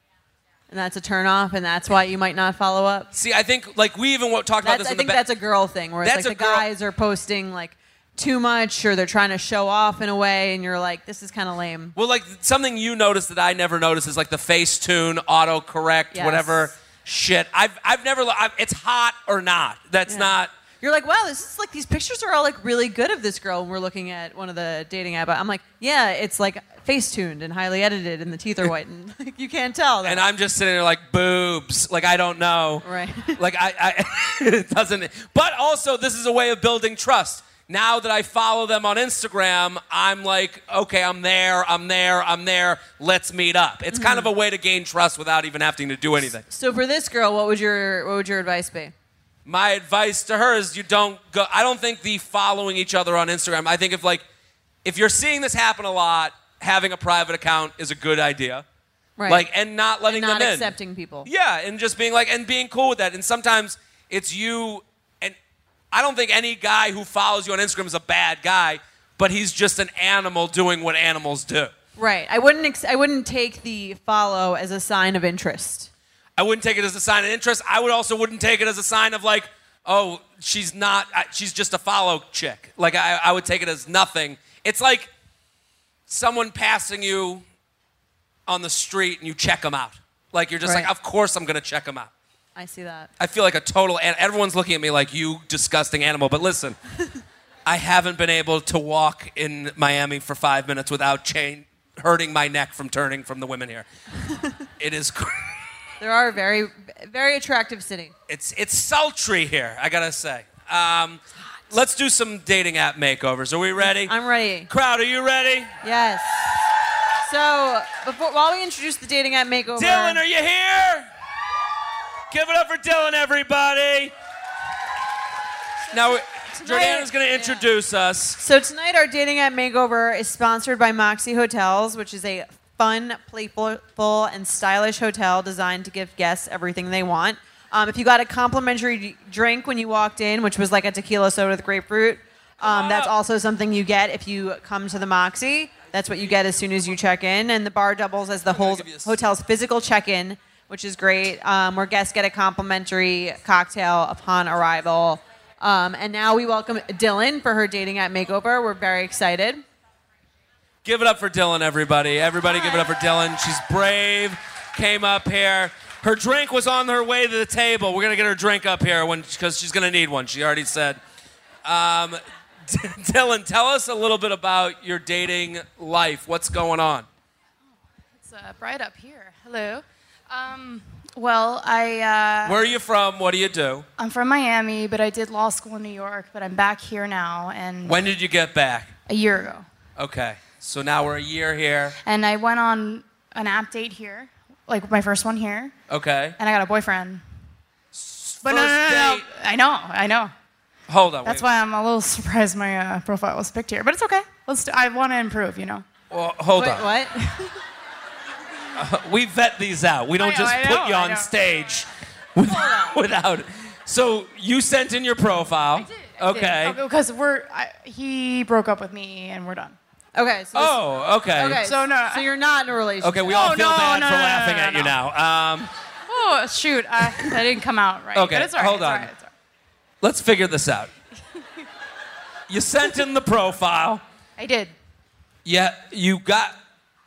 and that's a turn off, and that's why you might not follow up? See, I think like we even talked about That's, this I in the think ba- that's a girl thing where it's That's like the a girl- guys are posting like too much or they're trying to show off in a way, and you're like, this is kind of lame. Well, like something you notice that I never notice is like the Facetune auto correct, Yes. whatever shit. I've I've never. li- I've, it's hot or not. That's Yeah. not. You're like, wow, this is like these pictures are all like really good of this girl. And we're looking at one of the dating app. I'm like, yeah, it's like face tuned and highly edited, and the teeth are whitened. like, you can't tell. And I'm just sitting there like boobs. Like I don't know. Right. Like I, I it doesn't. But also, this is a way of building trust. Now that I follow them on Instagram, I'm like, okay, I'm there, I'm there, I'm there. Let's meet up. It's kind of Mm-hmm. a way to gain trust without even having to do anything. so for this girl, what would your what would your advice be? my advice to her is you don't go i don't think the following each other on instagram i think if like if you're seeing this happen a lot having a private account is a good idea Right. like and not letting not them in accepting people. yeah and just being like and being cool with that and sometimes it's you and i don't think any guy who follows you on instagram is a bad guy but he's just an animal doing what animals do Right. I wouldn't. Ex- I wouldn't take the follow as a sign of interest. I wouldn't take it as a sign of interest. I would also wouldn't take it as a sign of like, oh, she's not, I, she's just a follow chick. Like I, I would take it as nothing. It's like someone passing you on the street and you check them out. Like you're just Right. like, of course I'm gonna check them out. I see that. I feel like a total. an- Everyone's looking at me like you disgusting animal. But listen, I haven't been able to walk in Miami for five minutes without chain hurting my neck from turning from the women here. it is. cr- There are very, very attractive city. It's it's sultry here. I gotta say. Um, let's do some dating app makeovers. Are we ready? I'm ready. Crowd, are you ready? Yes. So before, while we introduce the dating app makeover, Dylan, are you here? Give it up for Dylan, everybody. Now, Jordana's gonna yeah. introduce us. So tonight, our dating app makeover is sponsored by Moxie Hotels, which is a fun, playful, and stylish hotel designed to give guests everything they want. Um, if you got a complimentary drink when you walked in, which was like a tequila soda with grapefruit, um, that's also something you get if you come to the Moxie. That's what you get as soon as you check in, and the bar doubles as the whole give you a s- hotel's physical check-in, which is great. Um, where guests get a complimentary cocktail upon arrival. Um, and now we welcome Dylan for her dating at makeover. We're very excited. Give it up for Dylan, everybody. Everybody, give it up for Dylan. She's brave, came up here. Her drink was on her way to the table. We're going to get her drink up here because she's going to need one. She already said. Um, Dylan, tell us a little bit about your dating life. What's going on? It's uh, bright up here. Hello. Um, well, I uh, Where are you from? What do you do? I'm from Miami, but I did law school in New York, but I'm back here now, and When did you get back? a year ago, Okay. So now we're a year here. and I went on an app date here, like my first one here, Okay. and I got a boyfriend. But First no, no, no, no, date- I know, I know. Hold on. That's wait. why I'm a little surprised my uh, profile was picked here, but it's okay. Let's. Do, I want to improve, you know. Well, hold Wait, on. what? We vet these out. We don't I know, just I put know, you I on know. stage without, without. So you sent in your profile. okay. Because we're I, he broke up with me, and we're done. Okay. So this- Oh, okay. okay. So no, So I- you're not in a relationship. Okay, we all No, feel Oh, no, bad no, for no, no, laughing no, at you no. now. Um, Oh shoot! I, that didn't come out right. Okay, but it's all right, hold it's all on. right, it's all right. let's figure this out. you sent in the profile. I did. Yeah, you got.